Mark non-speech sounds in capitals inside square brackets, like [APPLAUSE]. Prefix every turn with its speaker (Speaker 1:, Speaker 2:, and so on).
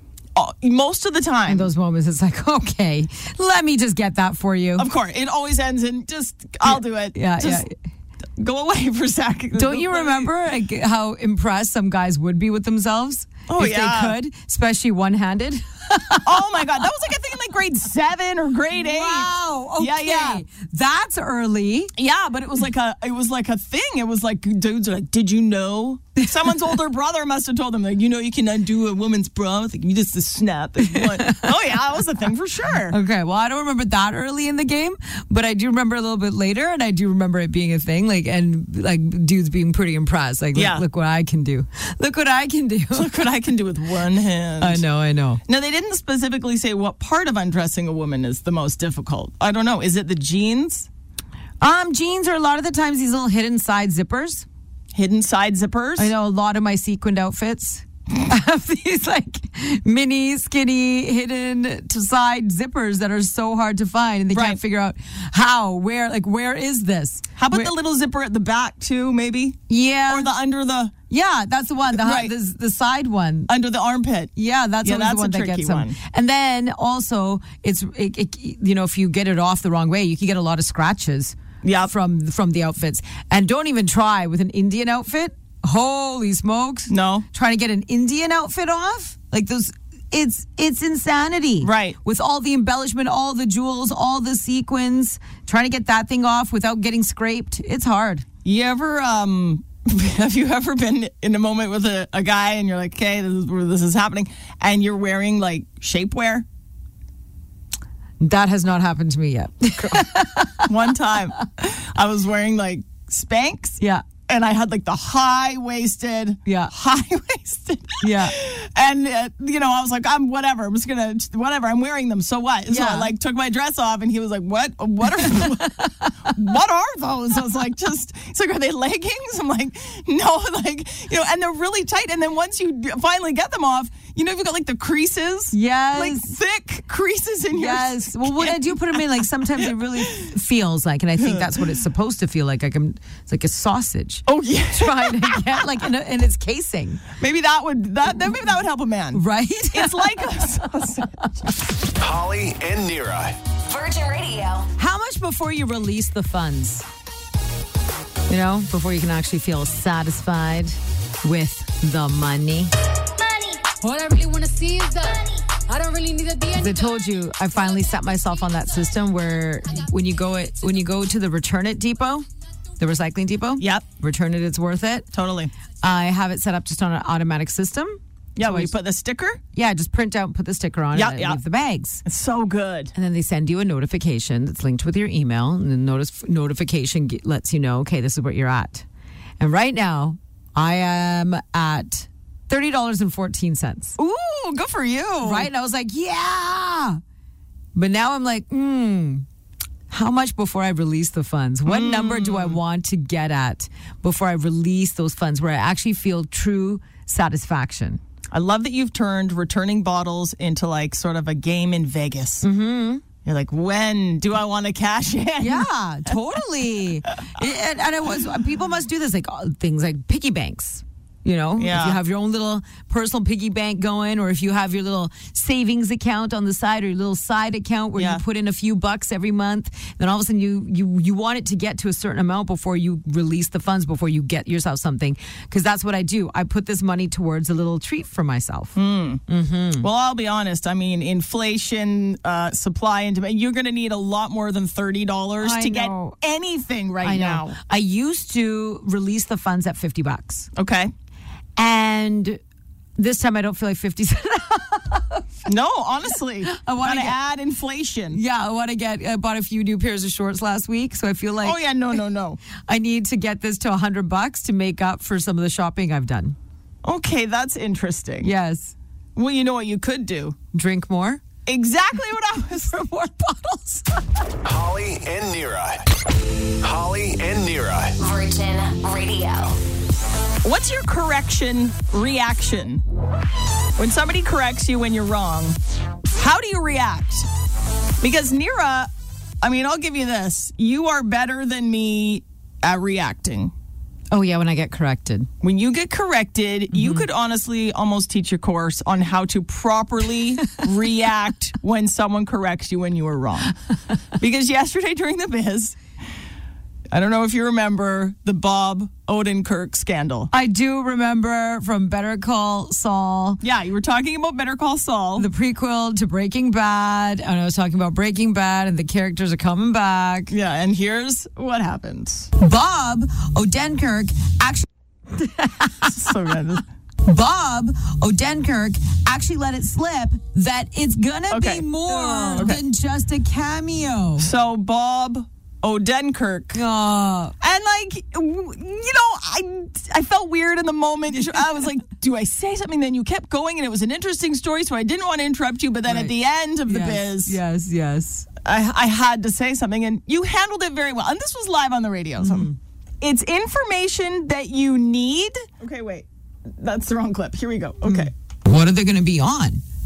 Speaker 1: Oh, most of the time.
Speaker 2: Those moments, it's like, [LAUGHS] okay, let me just get that for you.
Speaker 1: of course, it always ends in just, I'll do it.
Speaker 2: Yeah,
Speaker 1: Um, Just
Speaker 2: yeah.
Speaker 1: go away [LAUGHS] for a second.
Speaker 2: Don't you remember like, how impressed some guys would be with themselves?
Speaker 1: Oh,
Speaker 2: if
Speaker 1: yeah.
Speaker 2: they could, especially one-handed.
Speaker 1: Oh my God. That was like a thing in like grade seven or grade
Speaker 2: [LAUGHS]
Speaker 1: eight.
Speaker 2: Wow. Okay.
Speaker 1: Yeah, yeah.
Speaker 2: That's early.
Speaker 1: Yeah, but it was like a it was like a thing. It was like dudes are like, did you know? Someone's
Speaker 2: [LAUGHS]
Speaker 1: older brother must have told them like, you know, you can undo a woman's bra. It's like you just snap. and
Speaker 2: [LAUGHS]
Speaker 1: one- oh yeah, that was a thing for sure.
Speaker 2: Okay. Well, I don't remember that early in the game, but I do remember a little bit later, and I do remember it being a thing. Like and like dudes being pretty impressed. Like, look-
Speaker 1: Yeah.
Speaker 2: look, what I can do. Look what I can [LAUGHS] do.
Speaker 1: Look what I can do with one hand.
Speaker 2: I know. I know.
Speaker 1: Now they didn't specifically say what part of undressing a woman is the most difficult. I don't know. Is it the jeans,
Speaker 2: Um, jeans are a lot of the times these little hidden side zippers.
Speaker 1: hidden side zippers?
Speaker 2: I know a lot of my sequined outfits. [LAUGHS] have these like mini, skinny, hidden to side zippers that are so hard to find, and they
Speaker 1: Right.
Speaker 2: can't figure out how, where, like where is this?
Speaker 1: How about
Speaker 2: Where-
Speaker 1: the little zipper at the back too, maybe?
Speaker 2: Yeah.
Speaker 1: Or the under the
Speaker 2: yeah, that's the one, the
Speaker 1: Right.
Speaker 2: the, the side one.
Speaker 1: under the armpit.
Speaker 2: Yeah, that's
Speaker 1: Yeah,
Speaker 2: always
Speaker 1: that's a
Speaker 2: the one that
Speaker 1: tricky
Speaker 2: gets them.
Speaker 1: one.
Speaker 2: And then also, it's it, it, you know if you get it off the wrong way, you can get a lot of scratches.
Speaker 1: Yeah.
Speaker 2: from from the outfits, and don't even try with an Indian outfit. Holy smokes!
Speaker 1: No.
Speaker 2: trying to get an Indian outfit off like those. It's it's insanity,
Speaker 1: Right.
Speaker 2: With all the embellishment, all the jewels, all the sequins, trying to get that thing off without getting scraped, it's hard.
Speaker 1: You ever um [LAUGHS] have you ever been in a moment with a, a guy and you're like, okay, this is where this is happening, and you're wearing like shapewear [LAUGHS]
Speaker 2: That has not happened to me yet. [LAUGHS]
Speaker 1: one time. I was wearing like Spanx.
Speaker 2: Yeah.
Speaker 1: And I had like the high waisted.
Speaker 2: Yeah.
Speaker 1: High [LAUGHS] waisted. [LAUGHS]
Speaker 2: Yeah.
Speaker 1: And, uh, you know, I was like, I'm whatever. I'm just going to, whatever. I'm wearing them. So what? So
Speaker 2: Yeah.
Speaker 1: I like took my dress off and he was like, what? What are, [LAUGHS] what are those? I was like, just, he's like, are they leggings? I'm like, no, [LAUGHS] like, you know, and they're really tight. And then once you d- finally get them off, you know, you've got like the creases.
Speaker 2: Yes.
Speaker 1: Like thick creases in your
Speaker 2: Yes. Well, when I do put them in, [LAUGHS] like sometimes it really feels like, and I think that's what it's supposed to feel like. Like I'm, it's like a sausage.
Speaker 1: Oh, yeah.
Speaker 2: [LAUGHS]
Speaker 1: [LAUGHS]
Speaker 2: Trying to get like in, a, in its casing,
Speaker 1: Maybe that would that, that maybe that would help a man.
Speaker 2: right?
Speaker 1: It's
Speaker 2: [LAUGHS]
Speaker 1: like [LAUGHS] a sausage.
Speaker 3: Holly and Nira.
Speaker 4: Virgin Radio.
Speaker 2: How much before you release the funds? You know, before you can actually feel satisfied with the money. Oh,
Speaker 5: All I really wanna see is the I don't really need a DNA.
Speaker 2: As I told you, I finally set myself on that system where when you go it when you go to the return it depot, the recycling depot.
Speaker 1: Yep.
Speaker 2: Return it. It's worth it.
Speaker 1: Totally.
Speaker 2: I have it set up just on an automatic system.
Speaker 1: Yeah,
Speaker 2: So
Speaker 1: when
Speaker 2: I
Speaker 1: you put the sticker,
Speaker 2: Yeah, just print out, put the sticker on,
Speaker 1: Yeah,
Speaker 2: and
Speaker 1: yeah.
Speaker 2: leave the bags.
Speaker 1: it's so good.
Speaker 2: And then they send you a notification that's linked with your email, and the notice notification ge- lets you know, okay, this is what you're at. And right now, I am at thirty dollars and fourteen cents.
Speaker 1: Ooh, good for you.
Speaker 2: Right, and I was like, yeah. But now I'm like, hmm. How much before I release the funds? What number do I want to get at before I release those funds where I actually feel true satisfaction?
Speaker 1: I love that you've turned returning bottles into like sort of a game in Vegas. Mm-hmm. You're like, when do I want to cash in?
Speaker 2: Yeah, totally. and, and it was people must do this like uh, things like piggy banks. You know,
Speaker 1: Yeah.
Speaker 2: if you have your own little personal piggy bank going, or if you have your little savings account on the side, or your little side account where
Speaker 1: Yeah.
Speaker 2: you put in a few bucks every month, then all of a sudden you you you want it to get to a certain amount before you release the funds, before you get yourself something, because that's what I do. I put this money towards a little treat for myself.
Speaker 1: [LAUGHS] Mm. Well, I'll be honest. I mean, inflation, uh, supply and demand. You're going to need a lot more than thirty dollars
Speaker 2: I
Speaker 1: to
Speaker 2: know.
Speaker 1: get anything right
Speaker 2: I know.
Speaker 1: now.
Speaker 2: I used to release the funds at fifty bucks.
Speaker 1: Okay.
Speaker 2: And this time I don't feel like 50 cents.
Speaker 1: No,
Speaker 2: [LAUGHS]
Speaker 1: honestly, I
Speaker 2: wanna
Speaker 1: want to
Speaker 2: get-
Speaker 1: add inflation.
Speaker 2: yeah, I want to get, I bought a few new pairs of shorts last week. So I feel like
Speaker 1: Oh yeah, no, no, no.
Speaker 2: I need to get this to 100 bucks to make up for some of the shopping I've done.
Speaker 1: Okay, that's interesting.
Speaker 2: Yes.
Speaker 1: Well, you know what you could do.
Speaker 2: Drink more. [LAUGHS]
Speaker 1: Exactly what I was for more bottles.
Speaker 3: Holly and Nira. Holly and Nira.
Speaker 4: Virgin Radio.
Speaker 1: What's your correction reaction? When somebody corrects you when you're wrong, how do you react? Because Nira, I mean, I'll give you this. You are better than me at reacting.
Speaker 2: Oh, yeah, when I get corrected.
Speaker 1: When you get corrected, you could honestly almost teach a course on how to properly react when someone corrects you when you were wrong. Because yesterday during the biz, I don't know if you remember the Bob Odenkirk scandal.
Speaker 2: I do remember from Better Call Saul.
Speaker 1: Yeah, you were talking about Better Call Saul.
Speaker 2: The prequel to Breaking Bad, and I was talking about Breaking Bad, and the characters are coming back.
Speaker 1: yeah, and here's what happened.
Speaker 2: Bob Odenkirk actually.
Speaker 1: so good.
Speaker 2: Bob Odenkirk actually let it slip that it's gonna
Speaker 1: Okay.
Speaker 2: be more
Speaker 1: Oh, okay.
Speaker 2: than just a cameo.
Speaker 1: [LAUGHS] So Bob Odenkirk,
Speaker 2: Uh,
Speaker 1: and like w- you know, I I felt weird in the moment. I was like, do I say something? Then you kept going, and it was an interesting story, so I didn't want to interrupt you. But then at
Speaker 2: Right.
Speaker 1: the end of the biz,
Speaker 2: yes, yes.
Speaker 1: I, I had to say something, and you handled it very well. And Mm-hmm. this was live on the radio. So It's information that you need. Okay, wait. that's the wrong clip. Here we go. Okay.
Speaker 2: What are they going to be on?